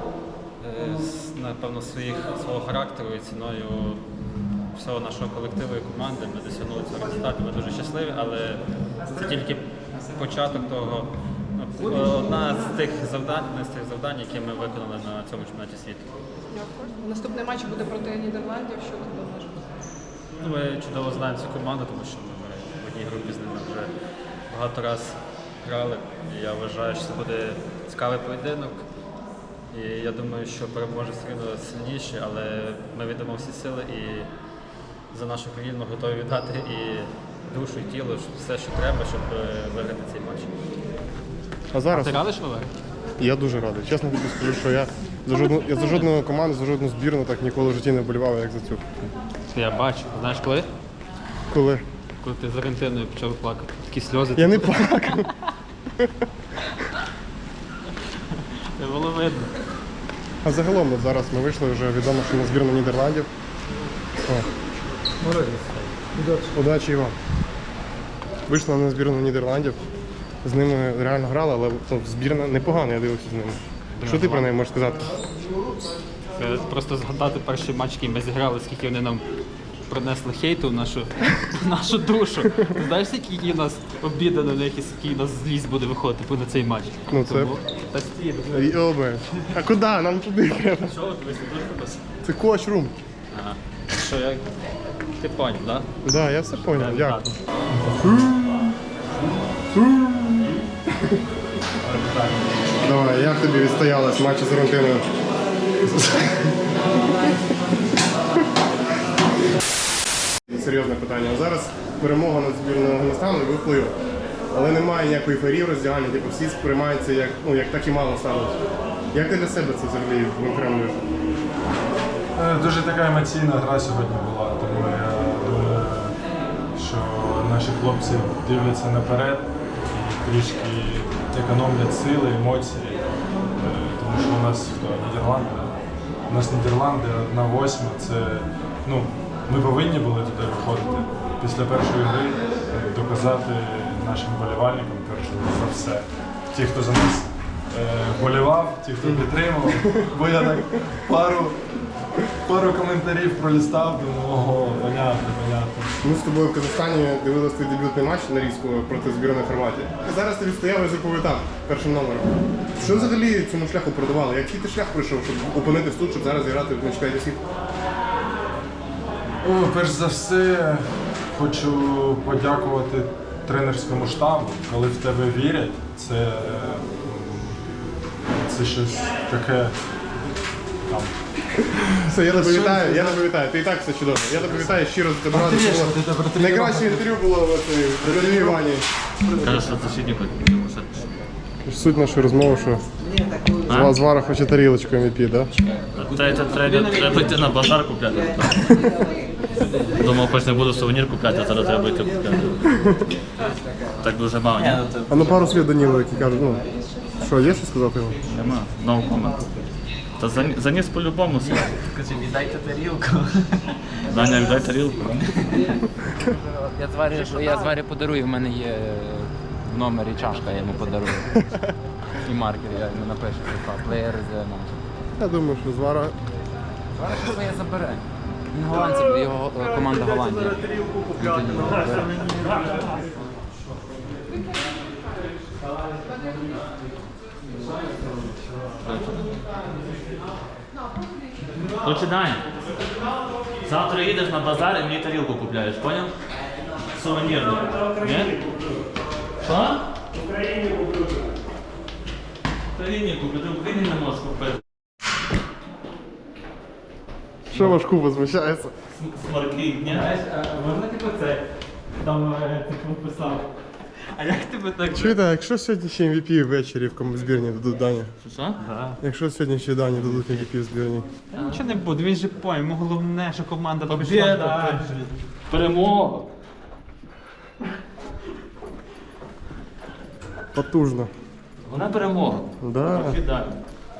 е, напевно своїх свого характеру і ціною всього нашого колективу і команди ми досягнули цього результату. Ми дуже щасливі, але це тільки початок того. Ну, Одна з тих завдань, одне з тих завдань, які ми виконали на цьому чемпіонаті світу. Дякую. Наступний матч буде проти Нідерландів. Що ти думаєш? Ну, ми чудово знаємо цю команду, тому що ми в одній групі з ними вже багато раз грали. І я вважаю, що це буде цікавий поєдинок. І я думаю, що переможе все сильніші, але ми віддамо всі сили і за нашу країну готові віддати і душу, і тіло, все, що треба, щоб е, виграти цей матч. А зараз радий, що ви я дуже радий. Чесно тобі скажу, що я за жодну, я за жодну команду, за жодну збірну так ніколи в житті не вболівав, як за цю. Я бачу. Знаєш коли? Коли? Коли ти з Аргентиною почав плакати. Такі сльози. Я не плакав. Це було видно. А загалом от зараз ми вийшли вже відомо, що на збірну Нідерландів. О. Удачі вам. Вийшли на збірну Нідерландів. З ними реально грали, але ну, збірна непогана, я дивився з ними. Що ти про неї можеш сказати? Е, Просто згадати перший матч, який ми зіграли, скільки вони нам принесли хейту в нашу, в нашу душу. Ти знаєш, який у нас обіда на них і який у нас злість буде виходити на цей матч? Ну, це- Тому- Та стій, ну, Йобе. А куди? Нам туди треба. дуже. Це коч-рум. Ага. Що, я... Ти поняв, так? Так, да, я все зрозумів. Дякую. Давай, як тобі відстоялась матч з Аргентиною? Серйозне питання. Зараз перемога над збірною Афганістану і вплив. Але немає ніякої ферії в роздяганні, типу всі сприймаються як, ну, як так і мало сталося. Як ти для себе це взагалі виокремлюєш? Е, Дуже така емоційна гра сьогодні була, тому я думаю, що наші хлопці дивляться наперед трішки економлять сили, емоції. Е, Тому що у нас хто Нідерланди. У нас Нідерланди одна восьма. Це ну, ми повинні були туди виходити після першої гри, е, доказати нашим вболівальникам перш за все. Ті, хто за нас е, вболівав, ті, хто підтримував. Бо я так пару пару коментарів пролістав, думаю, ого, понятно. Ми з тобою в Казахстані дивилися твій дебютний матч на різку проти збірної Хорватії. І зараз ти відстояв і етап першим номером. Що взагалі цьому шляху продавали? Який ти шлях пройшов, щоб опинитись тут, щоб зараз грати чемпіонаті світу? О, перш за все, хочу подякувати тренерському штабу, коли в тебе вірять, це, це щось таке там. Все, я запам'ятаю, я запам'ятаю. Ти і так все чудово. Я запам'ятаю щиро за тебе радий. що було. Найкраще інтерв'ю було в цій Людмилі Івані. Каже, що Суть нашої розмови, що з вас вара хоче тарілочку МІПі, да? А та це треба, треба йти на базар купляти. А Думав, хоч не буду сувенір купляти, а зараз треба йти купляти. Так дуже мало. ні? А ну пару слів Данілу, які кажуть, ну, що, є що сказати йому? Нема, no comment. Та заніс по-любому все. Скажи, віддайте тарілку. Даня, віддай тарілку. Я зварю, я зварю подарую, в мене є в номері чашка, я йому подарую. І маркер, я йому напишу, типа, плеєр з матчем. Я думаю, що Звара Зварю що своє забере. Він голландці, його е, команда Голландія. Він тоді забере. Даня, завтра їдеш на базар і мені тарілку купляєш, поняв? Сувенірну. Ні? Що? В Україні куплю. В Україні куплю, ти в Україні не можеш купити. що ваш Куба змущається? Смарки, ні? Знаєш, Можна типу це? Там типу писав. А як тебе так? Чуєте, а якщо сьогодні ще MVP ввечері в збірні дадуть Дані? Що? Якщо сьогодні ще Дані дадуть MVP в збірні? Та нічого не буде, він же поняв, йому головне, що команда пішла далі. Перемога. Потужно. Вона перемога. Да. Фідально.